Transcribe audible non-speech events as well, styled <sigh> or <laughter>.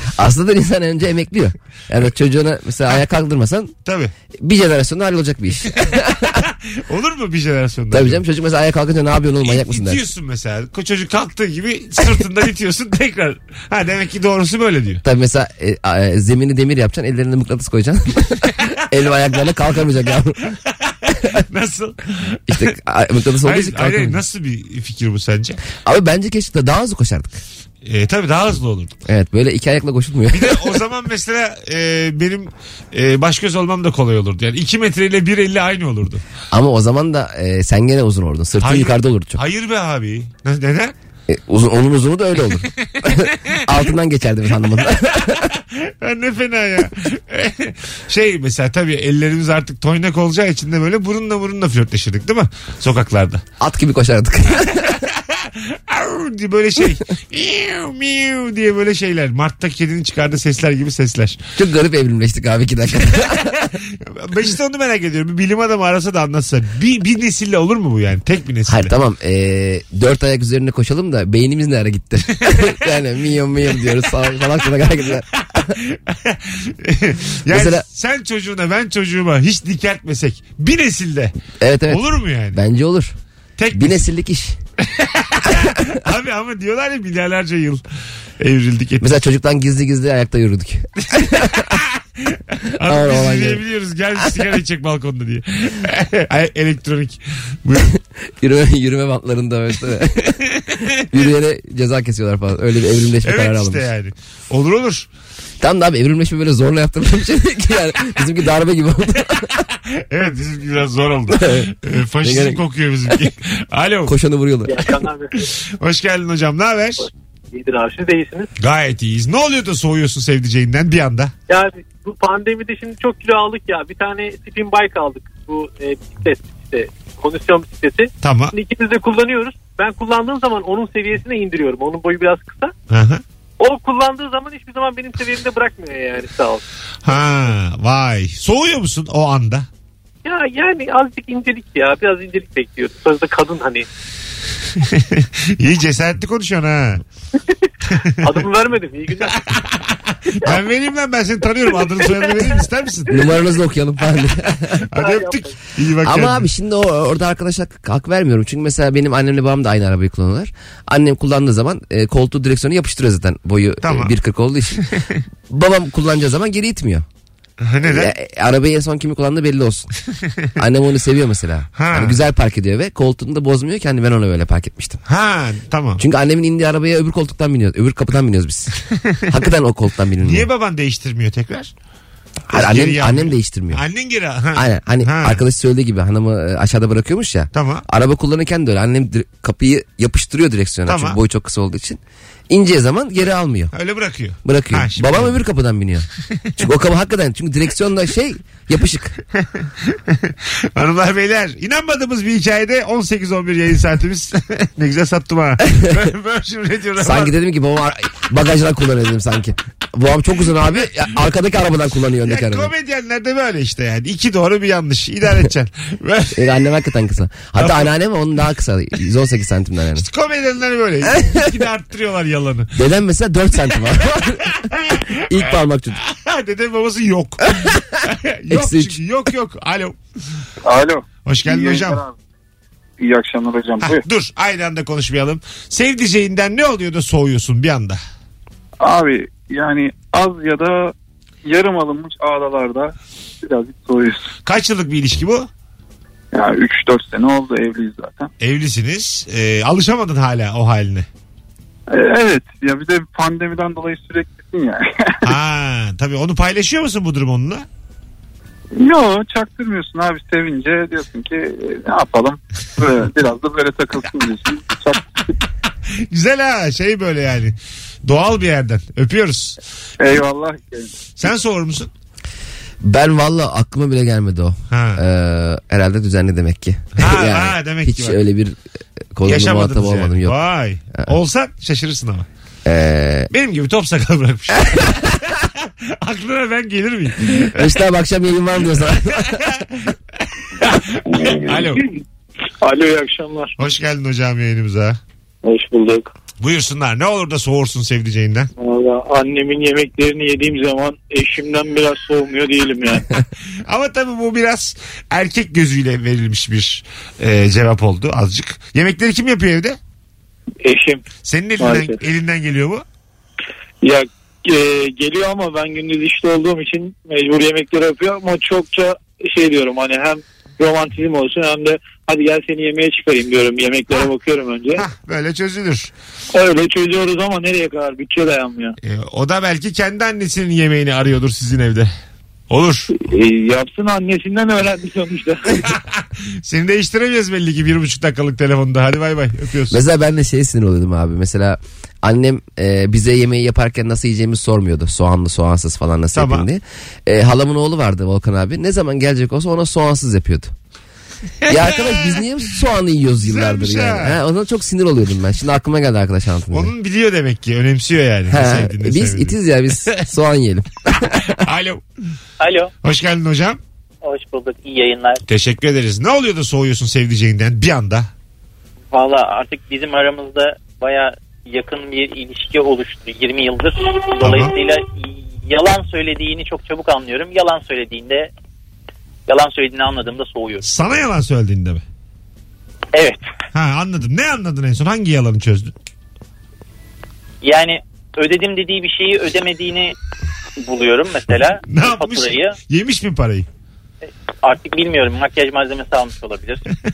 aslında insan önce emekliyor. Yani çocuğuna mesela ayak kaldırmasan Tabii. bir jenerasyonda hallolacak bir <laughs> iş. Olur mu bir jenerasyonda? Tabii canım çocuk mesela ayak kalkınca ne yapıyorsun oğlum manyak mısın der. İtiyorsun mesela. Ko- Çocuk kalktığı gibi sırtından itiyorsun <laughs> tekrar. Ha demek ki doğrusu böyle diyor. Tabii mesela e, a- e, zemini demir yapacaksın ellerine mıknatıs koyacaksın. <laughs> El ve ayaklarına kalkamayacak yavrum. Nasıl? İşte a- mıknatıs olduğu için Hayır, hayır, kalkamayacak. nasıl bir fikir bu sence? Abi bence keşke daha hızlı koşardık. E, tabii daha hızlı olur. Evet böyle iki ayakla koşulmuyor. Bir de o zaman mesela e, benim e, baş göz olmam da kolay olurdu. Yani 2 metreyle 1.50 aynı olurdu. Ama o zaman da e, sen gene uzun olurdun. Sırtın yukarıda olurdu çok. Hayır be abi. Ne- Neden? E, uzun, onun uzunu da <laughs> öyle olur. Altından geçerdim hanımın. Ha, ne fena <laughs> ya. şey mesela tabii ellerimiz artık toynak olacağı için de böyle burunla burunla flörtleşirdik değil mi? Sokaklarda. At gibi koşardık. <laughs> Arr diye böyle şey. miu miu diye böyle şeyler. Mart'ta kedinin çıkardığı sesler gibi sesler. Çok garip evrimleştik abi iki dakika. Ben işte onu merak ediyorum. Bir bilim adamı arasa da anlatsa. Bir, bir nesille olur mu bu yani? Tek bir nesille. Hayır tamam ee, dört ayak üzerine koşalım da beynimiz nereye gitti? <laughs> yani miyom miyom diyoruz falan falan salak hareketler. yani Mesela- sen çocuğuna ben çocuğuma hiç dikeltmesek. Bir nesilde. Evet evet. Olur mu yani? Bence olur. Tek Bir nesillik iş. Abi ama diyorlar ya milyarlarca yıl evrildik. ettik. Mesela çocuktan gizli gizli ayakta yürüdük. <laughs> Abi Aman biz Allah'ım. yürüyebiliyoruz. Gel bir sigara içecek balkonda diye. <laughs> Ay, Elektronik. <laughs> Buyurun. yürüme, yürüme bantlarında işte. <laughs> Yürüyene ceza kesiyorlar falan. Öyle bir evrimleşme evet kararı işte alınmış. yani. Olur olur. Tamam da abi evrimleşme böyle zorla yaptırılan bir şey değil ki yani. Bizimki darbe gibi oldu. <laughs> Evet bizimki biraz zor oldu. Ee, Ne Faşizm gerek- kokuyor <laughs> bizimki. Alo. Koşanı vuruyorlar. akşamlar be. Hoş geldin hocam. Ne haber? İyidir abi siz de iyisiniz. Gayet iyiyiz. Ne oluyor da soğuyorsun sevdiceğinden bir anda? Yani bu pandemide şimdi çok kilo aldık ya. Bir tane spin bike aldık. Bu e, bisiklet işte kondisyon bisikleti. Tamam. Şimdi ikimiz de kullanıyoruz. Ben kullandığım zaman onun seviyesine indiriyorum. Onun boyu biraz kısa. Aha. O kullandığı zaman hiçbir zaman benim seviyemde bırakmıyor yani sağ ol. Ha vay. Soğuyor musun o anda? <laughs> Ya yani azıcık incelik ya. Biraz incelik bekliyoruz. Sözde kadın hani. İyi cesaretli konuşuyorsun ha. Adımı vermedim. İyi günler. Ben vereyim lan ben seni tanıyorum. Adını soyadını vereyim ister misin? Numaranızı okuyalım falan. diye. <laughs> Hadi öptük. İyi bak Ama kendine. abi şimdi o, orada arkadaşa hak vermiyorum. Çünkü mesela benim annemle babam da aynı arabayı kullanıyorlar. Annem kullandığı zaman e, koltuğu direksiyonu yapıştırıyor zaten. Boyu e, Tamam. 1.40 <laughs> olduğu için. Babam kullanacağı zaman geri itmiyor. Ha, Neden? Ya, e, arabayı en son kimi kullandığı <laughs> belli olsun. Annem onu seviyor mesela. Ha. Yani güzel park ediyor ve koltuğunu da bozmuyor ki hani ben ona böyle park etmiştim. Ha tamam. Çünkü annemin indiği arabaya öbür koltuktan biniyoruz. Öbür kapıdan <laughs> biniyoruz biz. Hakikaten o koltuktan biniliyor. Niye baban değiştirmiyor tekrar? Hayır, Geri annem, yanmıyor. annem değiştirmiyor. Annen geri. Ha. Aynen hani Ha. arkadaş söylediği gibi hanımı e, aşağıda bırakıyormuş ya. Tamam. Araba kullanırken de öyle annem dire- kapıyı yapıştırıyor direksiyona Tamam. çünkü boyu çok kısa olduğu için. İnce zaman geri almıyor. Öyle bırakıyor. Bırakıyor. Ha, şimdi- Babam öbür kapıdan biniyor. çünkü o kapı hakikaten çünkü direksiyonla şey yapışık. Hanımlar beyler inanmadığımız bir hikayede 18-11 yayın saatimiz. <laughs> ne güzel sattım <laughs> ha. Virgin Radio Rabar- sanki dedim ki babam ar- bagajdan kullanıyor dedim sanki. Babam çok uzun abi ya, arkadaki arabadan kullanıyor öndeki Ya, arabayı. komedyenler de böyle işte yani. İki doğru bir yanlış. İdare <laughs> edeceksin. Böyle- Evet, annem hakikaten kısa. Hatta anneannem onun daha kısa. 118 santimden yani. komedyenler böyle. İki de arttırıyorlar yalanı. <laughs> Dedem mesela 4 santim abi. İlk parmak çocuk. Dede babası <laughs> yok. <laughs> yok Eksi üç. çünkü yok yok. Alo. Alo. Hoş geldin İyi hocam. yayınlar abi. İyi akşamlar hocam. Ha, Buyur. dur aynı anda konuşmayalım. Sevdiceğinden ne oluyor da soğuyorsun bir anda? Abi yani az ya da yarım alınmış ağdalarda birazcık soğuyoruz. Kaç yıllık bir ilişki bu? Yani 3-4 sene oldu evliyiz zaten. Evlisiniz. Ee, alışamadın hala o haline. Ee, evet ya bir de pandemiden dolayı süreklisin ya. Ha, tabii onu paylaşıyor musun bu durum onunla? <laughs> Yo çaktırmıyorsun abi sevince diyorsun ki e, ne yapalım böyle, biraz da böyle takılsın diyorsun. <laughs> Çak- Güzel ha şey böyle yani. Doğal bir yerden. Öpüyoruz. Eyvallah. Sen soğur musun? Ben valla aklıma bile gelmedi o. Ha. Ee, herhalde düzenli demek ki. <laughs> Ha, ha, demek hiç ki var. öyle bir konumda muhatap Yaşamadınız yani. olmadım yok. Vay. Olsan şaşırırsın ama. Ee, Benim gibi top sakal <laughs> bırakmış. Aklına ben gelir miyim? işte abi akşam yayın var <laughs> mı diyor sana. Alo. Alo iyi akşamlar. Hoş geldin hocam yayınımıza. Hoş bulduk. Buyursunlar. Ne olur da soğursun sevdiceğinden. Valla annemin yemeklerini yediğim zaman eşimden biraz soğumuyor değilim yani. Ama tabii bu biraz erkek gözüyle verilmiş bir e, cevap oldu azıcık. Yemekleri kim yapıyor evde? Eşim Senin elinden, Maalesef. elinden geliyor mu? ya e, geliyor ama ben gündüz işte olduğum için mecbur yemekleri yapıyor ama çokça şey diyorum hani hem romantizm olsun hem de hadi gel seni yemeğe çıkarayım diyorum yemeklere bakıyorum <laughs> önce. Hah böyle çözülür. Öyle çözüyoruz ama nereye kadar bütçe dayanmıyor. E, o da belki kendi annesinin yemeğini arıyordur sizin evde. Olur. E, yapsın annesinden öğrendi sonuçta. Seni değiştiremeyeceğiz belli ki bir buçuk dakikalık telefonda. Hadi bay bay öpüyorsun. mesela ben de şeye sinir oluyordum abi. Mesela annem e, bize yemeği yaparken nasıl yiyeceğimizi sormuyordu. Soğanlı soğansız falan nasıl Tamam. yapayım diye. E, halamın oğlu vardı Volkan abi. Ne zaman gelecek olsa ona soğansız yapıyordu. ya arkadaş biz niye soğanı yiyoruz yıllardır Güzelmiş yani. ha. Ha, ondan çok sinir oluyordum ben. Şimdi aklıma geldi arkadaş anlatınca. Onun biliyor demek ki. Önemsiyor yani. Ha, sevdiğini, biz sevmediğini. itiz <laughs> ya biz soğan yiyelim. Alo. <laughs> Alo. Hoş geldin hocam. Hoş bulduk. İyi yayınlar. Teşekkür ederiz. Ne oluyor da soğuyorsun sevdiceğinden bir anda? Valla artık bizim aramızda baya yakın bir ilişki oluştu 20 yıldır. Dolayısıyla yalan söylediğini çok çabuk anlıyorum. Yalan söylediğinde yalan söylediğini anladığımda soğuyorum. Sana yalan söylediğinde mi? Evet. Ha anladım. Ne anladın en son? Hangi yalanı çözdün? <laughs> <laughs> Yani ödedim dediği bir şeyi ödemediğini buluyorum mesela. Ne Bir yapmış? Faturayı Yemiş mi parayı? <laughs> artık bilmiyorum makyaj malzemesi almış olabilir.